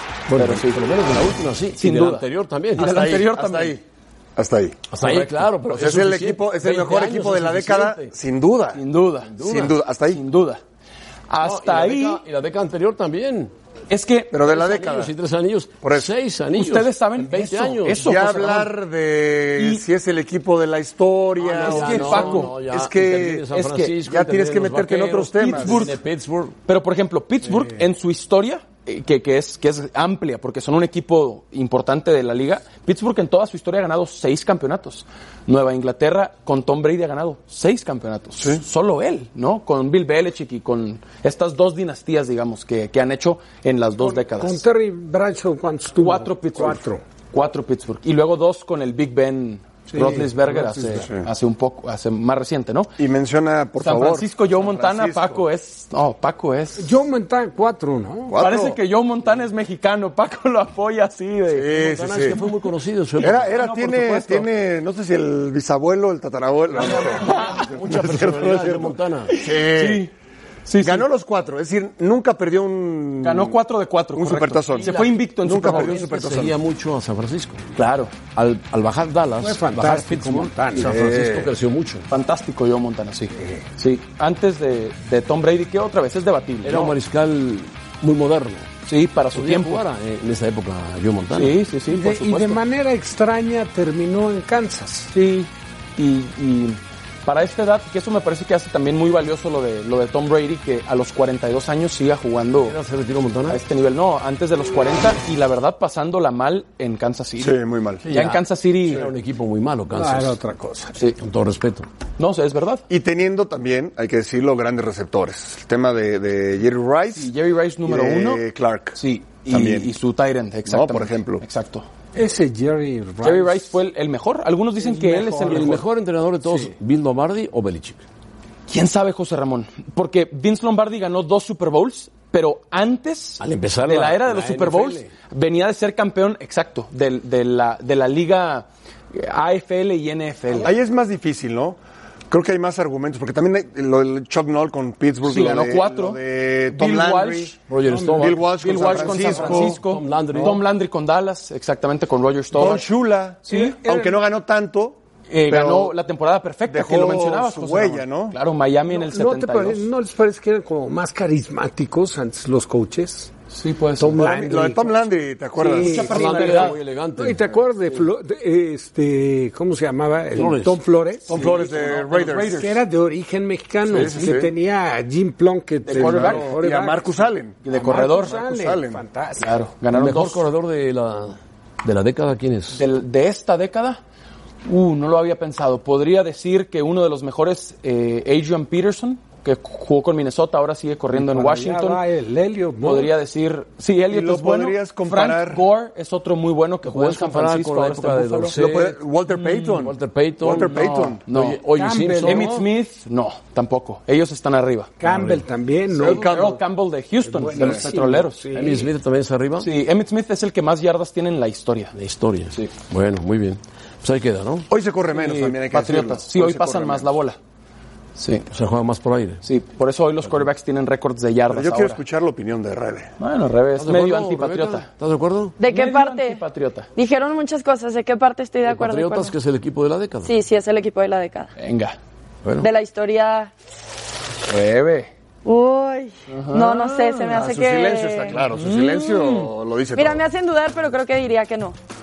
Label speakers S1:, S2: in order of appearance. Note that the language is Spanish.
S1: Bueno,
S2: Pero sí.
S1: por lo menos de la última, sí.
S2: Sin
S1: y de
S2: duda.
S1: la anterior también.
S2: Y de la anterior también.
S3: Hasta ahí.
S1: Hasta ahí, claro, pero
S3: O sea,
S1: es
S3: es, el
S1: suficiente.
S3: equipo, es el
S1: 20
S3: mejor
S1: años
S3: equipo de
S1: es
S3: la década,
S1: suficiente.
S3: sin duda.
S2: Sin duda.
S3: Sin duda. Hasta ahí.
S2: Sin duda.
S1: No,
S2: Hasta
S1: y
S2: ahí.
S1: la década- y la década anterior también.
S2: Es que.
S3: Pero de la
S1: Tres
S3: década.
S1: anillos y tres anillos. Seis anillos.
S2: Ustedes saben
S1: En 20
S2: eso,
S1: años.
S2: eso,
S3: ya
S2: José Ramón.
S3: hablar de si es el equipo de la historia.
S1: Ah, no,
S3: o-
S1: ya,
S2: que,
S1: no,
S2: Paco,
S1: no, ya.
S3: es
S1: Y
S3: que,
S1: también de San
S3: es que
S1: Francisco,
S3: ya
S1: y
S3: tienes
S1: también
S3: que
S1: de los
S3: meterte en otros
S1: vaqueros.
S3: temas.
S2: Pittsburgh.
S1: De Pittsburgh.
S2: Pero, por ejemplo, Pittsburgh, en su historia, eh, que, que es, que es amplia, porque son un equipo importante de la liga, Pittsburgh en toda su historia ha ganado seis campeonatos. Nueva Inglaterra, con Tom Brady, ha ganado seis campeonatos. Solo él, ¿no? Con Bill Belichick y con estas dos dinastías, digamos, que, que han hecho en las dos décadas.
S4: Con Terry Bradshaw, ¿cuántos tuvo?
S2: Cuatro Pittsburgh.
S4: Cuatro.
S2: Cuatro Pittsburgh. Y luego dos con el Big Ben
S4: Sí,
S2: Roethlisberger hace,
S4: Roethlisberger.
S2: hace un poco, hace más reciente, ¿no?
S3: Y menciona, por
S2: San
S3: favor.
S2: Francisco, Joe Montana,
S3: Francisco.
S2: Paco es. No, Paco es.
S4: Joe Montana, cuatro, ¿no?
S3: Cuatro.
S2: Parece que Joe Montana es mexicano. Paco lo apoya así de.
S3: Sí, sí,
S1: Montana
S3: sí.
S1: es que fue muy conocido. en su época.
S3: Era, era,
S2: No, por
S3: tiene,
S2: supuesto.
S3: tiene, no sé si el bisabuelo, el tatarabuelo. no,
S1: mucha personalidad de Montana.
S3: sé.
S2: Sí. Sí, sí.
S3: Ganó los cuatro, es decir, nunca perdió un.
S2: Ganó 4 de 4.
S3: Un supertazón.
S2: Se fue invicto en
S3: Nunca
S2: Super Bowl.
S3: perdió un
S1: Este
S3: supertazón.
S1: seguía mucho a San Francisco.
S2: Claro.
S1: Al, al bajar Dallas,
S4: Fue
S1: bajar
S4: fantástico,
S1: Pittsburgh,
S4: Montana.
S1: San Francisco creció mucho.
S2: Fantástico Joe Montana, sí.
S4: Eh,
S2: Sí. Antes de, de Tom Brady, que otra vez es debatible.
S1: Era
S2: ¿no?
S1: un mariscal muy moderno.
S2: Sí, para su
S1: Podía
S2: tiempo.
S1: jugar a- eh, en esa época Joe Montana.
S2: Sí, sí, sí,
S4: Y
S2: por
S4: de, y
S2: supuesto.
S4: de manera extraña terminó en Kansas.
S2: Sí, y, y para esta edad, que eso me parece que hace también muy valioso lo de, lo de Tom Brady, que a los 42 años siga jugando
S1: ¿Era se retiró Montana?
S2: a este nivel. No, antes de los 40 y la verdad pasándola mal en Kansas City.
S3: Sí, muy mal.
S2: ya en Kansas City,
S1: Era un equipo muy malo,
S4: Ah,
S1: Kansas.
S4: era otra cosa.
S1: Con todo respeto.
S2: no sé, es verdad.
S3: Y teniendo también, hay que decirlo, grandes receptores. El tema de, de Jerry Rice.
S2: Y Jerry Rice número
S3: y de
S2: uno.
S3: Clark.
S2: Sí, y,
S3: También.
S2: y su Tyrant, exactamente.
S3: por ejemplo.
S2: Exacto.
S4: Ese Jerry Rice.
S2: Jerry Rice fue el, el mejor. Algunos dicen que él es el
S1: ¿El
S2: mejor.
S1: mejor entrenador de todos, Bill Lombardi o Belichick?
S2: ¿Quién sabe, José Ramón? Porque Vince Lombardi ganó dos Super Bowls, pero antes
S1: Al empezar
S2: de la,
S1: la-
S2: era de
S1: la
S2: los Super Bowls,
S1: NFL.
S2: venía de ser campeón, exacto, del- de, la, de la liga eh, AFL y NFL.
S3: Ahí es más difícil, ¿no? Creo que hay más argumentos, porque también hay lo del Chuck Noll con Pittsburgh.
S2: Sí,
S3: lo
S2: ganó
S3: de-
S2: cuatro.
S3: lo de Tom
S2: Bill
S3: Landry.
S2: Walsh,
S3: Bill Walsh con
S2: Bill
S3: San
S2: Walsh con San
S3: Francisco.
S2: Francisco. Tom Landry. con Dallas, exactamente, con Roger Staubach.
S3: Don Shula, ¿eh?
S2: Sí.
S3: aunque no ganó tanto,
S2: Eh,
S3: pero
S2: ganó la temporada perfecta,
S3: dejó
S2: que lo mencionabas,
S3: su
S2: José
S3: huella,
S2: Ramón.
S3: ¿no?
S2: Claro, Miami en el
S4: ¿No, te
S2: 72.
S4: pare- ¿No les parece que eran como más carismáticos antes los coaches?
S2: Sí, pues.
S4: Tom
S3: Lo de-
S4: Landry.
S3: lo de Tom Landry, ¿te acuerdas? Mucha personalidad.
S1: Muy elegante.
S4: No, ¿Y te acuerdas de, Flo- de, este, cómo se llamaba? El
S1: Flores.
S4: Tom Flores.
S3: Tom Flores de Raiders.
S4: Que era de origen mexicano,
S3: Sí, sí,
S4: que
S3: sí.
S4: tenía a Jim Plunkett.
S3: De
S4: el
S3: quarterback.
S4: quarterback.
S3: Y a Marcus Allen.
S4: A
S3: De
S4: Marcus
S3: corredor.
S4: Allen,
S3: Marcus Allen.
S4: Fantástico.
S2: Claro,
S1: ¿El
S2: ganaron
S1: mejor
S2: dos.
S1: corredor de la, de la década quién es?
S2: Del- de esta década, uh, no lo había pensado. Podría decir que uno de los mejores, eh, Adrian Peterson, que jugó con Minnesota, ahora sigue corriendo en
S4: Para allá
S2: Washington.
S4: va el Elliot Moore.
S2: Podría decir, sí, Elliot
S3: Y eh. lo
S2: es bueno.
S3: podrías comparar-
S2: Frank Gore es otro muy bueno que jugó en
S1: Puedes
S2: San
S1: comparar
S2: Francisco.
S1: con la
S2: ahora está
S1: época
S2: en
S1: de
S2: Buffalo.
S1: Dorsey,
S3: puede- Walter
S2: Mm,
S3: Payton.
S1: Walter Payton.
S3: Walter
S1: no,
S3: Payton.
S1: No,
S2: No.
S1: Oye, oye,
S4: Campbell,
S1: Simpson.
S2: Emmitt Smith, no, tampoco. Ellos están arriba.
S4: Campbell también, ¿no?
S2: Earl Campbell, de Houston, de los
S4: Buenísimo,
S2: petroleros.
S4: sí.
S1: Emmitt Smith también es arriba.
S2: Sí, Emmitt Smith es el que más yardas tiene en la historia.
S1: La historia. Bueno, muy bien. Pues ahí queda, ¿no?
S3: Hoy se corre menos también, hay que
S2: Patriotas.
S3: decirlo.
S2: Sí, hoy
S3: se
S2: pasan
S3: corre
S2: más
S3: menos.
S2: la bola. Sí,
S1: Se juega más por aire.
S2: sí. Por eso hoy los quarterbacks tienen récords de yardas.
S3: Pero yo quiero
S2: ahora.
S3: escuchar la opinión de Rebe.
S2: Bueno, al revés,
S1: ¿Estás de
S2: medio
S1: acuerdo, Rebeca?
S2: antipatriota.
S1: ¿Estás de acuerdo?
S5: ¿De qué
S2: Medio
S5: parte?
S2: Antipatriota.
S5: Dijeron muchas cosas. ¿De qué parte estoy de acuerdo? de
S1: Patriotas, que
S5: acuerdo?
S1: es el equipo de la década.
S5: Sí, sí, es el equipo de la década.
S2: Venga.
S1: Bueno,
S5: De la historia.
S2: Nueve.
S5: Uy. No, no sé, se me hace
S3: Ah, su
S5: que.
S3: silencio está claro,
S2: Mm.
S3: su silencio lo dice
S5: Mira,
S3: todo.
S5: me hacen dudar, pero creo que diría que no.